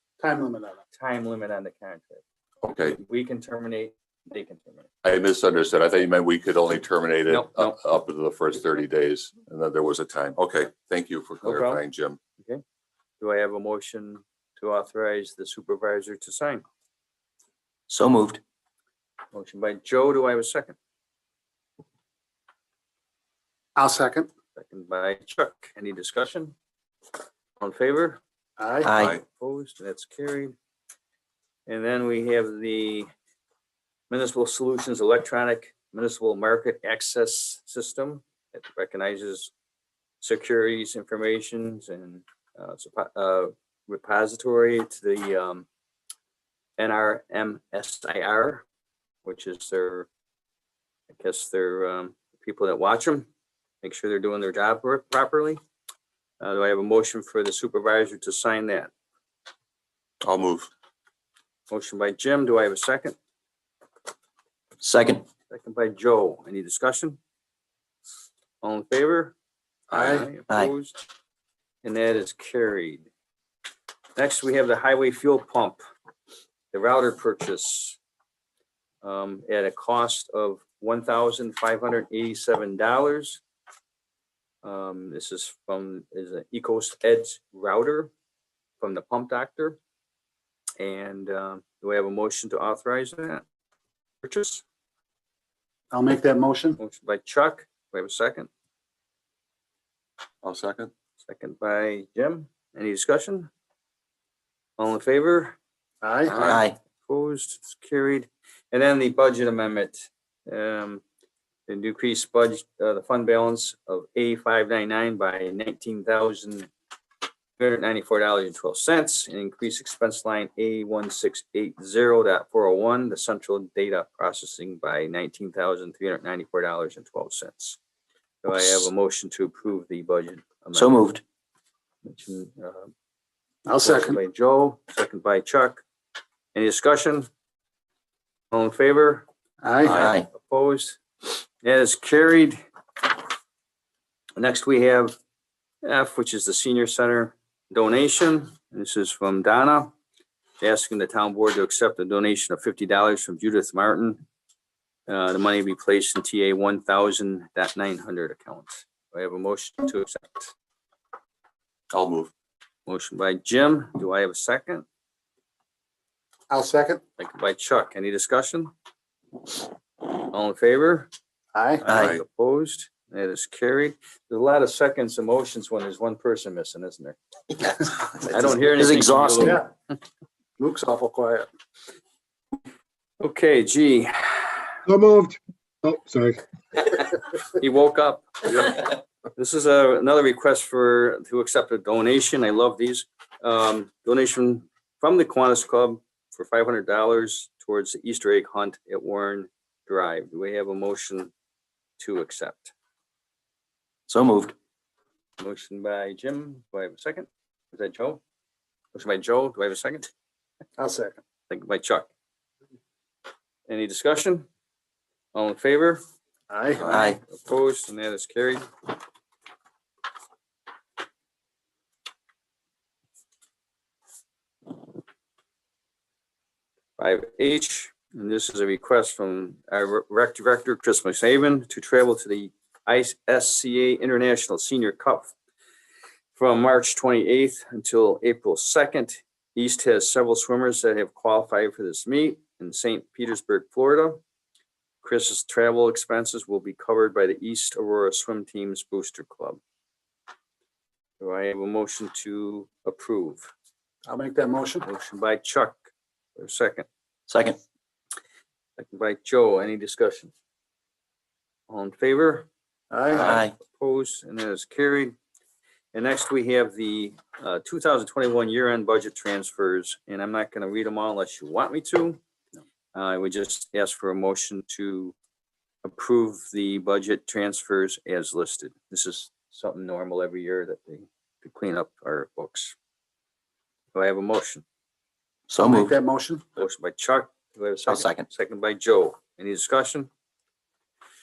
time limit on it. time limit on the contract. Okay, We can terminate, they can terminate. I misunderstood. I thought you meant we could only terminate it Nope, up, up to the first thirty days and that there was a time. Okay, thank you for problem. clarifying, Jim. Do I have a motion to authorize the supervisor to sign? So moved. Motion by Joe, do I have a second? I'll second. Second by Chuck, any discussion? All in favor? Aye. Aye. Opposed, that's carried. And then we have the Municipal Solutions Electronic Municipal Market Access System that recognizes securities, informations, and uh, supo- uh, repository to the um, NRMSIR, which is their, I guess their um, people that watch them, make sure they're doing their job pro- properly. Uh, Do I have a motion for the supervisor to sign that? I'll move. Motion by Jim, do I have a second? Second. Second by Joe, any discussion? All in favor? Aye. Aye. Opposed? And that is carried. Next, we have the highway fuel pump, the router purchase um, at a cost of one thousand five hundred eighty-seven dollars. Um, This is from, is an Ecos Edge router from the Pump Doctor. And um, do we have a motion to authorize that purchase? I'll make that motion. Motion by Chuck. Do I have a second? I'll second. Second by Jim. Any discussion? All in favor? Aye. Aye. Opposed? It's carried. And then the budget amendment. um, The decreased budget, uh, the fund balance of A five nine nine by nineteen thousand three hundred ninety-four dollars and twelve cents, and increase expense line A one six eight zero dot four oh one, the central data processing by nineteen thousand three hundred ninety-four dollars and twelve cents. Do I have a motion to approve the budget? So amendment? moved. Motion, uh, I'll second. Motion by Joe, second by Chuck. Any discussion? All in favor? Aye. Aye. Opposed? That is carried. Next, we have F, which is the senior center donation. This is from Donna, asking the town board to accept a donation of fifty dollars from Judith Martin. Uh, the money be placed in TA one thousand that nine hundred account. Do I have a motion to accept. I'll move. Motion by Jim. Do I have a second? I'll second. Second by Chuck. Any discussion? All in favor? Aye. Aye. Opposed? That is carried. There's a lot of seconds and motions when there's one person missing, isn't there? I don't hear anything. It's from you, exhausting. Lou. Yeah. Luke's awful quiet. Okay, gee, So moved. Oh, sorry. he woke up. This is a, another request for, to accept a donation. I love these. Um, donation from the Kiwanis Club for five hundred dollars towards the Easter egg hunt at Warren Drive. Do we have a motion to accept? So moved. Motion by Jim, do I have a second? Is that Joe? Motion by Joe, do I have a second? I'll second. Second by Chuck. Any discussion? All in favor? Aye. Aye. Opposed, and that is carried. Five H, and this is a request from our rec director, Chris McSaven, to travel to the ISCA International Senior Cup from March twenty-eighth until April second. East has several swimmers that have qualified for this meet in St. Petersburg, Florida. Chris's travel expenses will be covered by the East Aurora Swim Team's Booster Club. Do I have a motion to approve? I'll make that motion. Motion by Chuck, or second, Second. second by Joe. Any discussion? All in favor? Aye. Aye. Opposed, and that is carried. And next, we have the uh, 2021 year-end budget transfers, and I'm not going to read them all unless you want me to. Uh, I would just ask for a motion to approve the budget transfers as listed. This is something normal every year that they to clean up our books. Do I have a motion? So I'll make moved. that motion. Motion by Chuck. Do I have a I'll second? second. Second by Joe. Any discussion?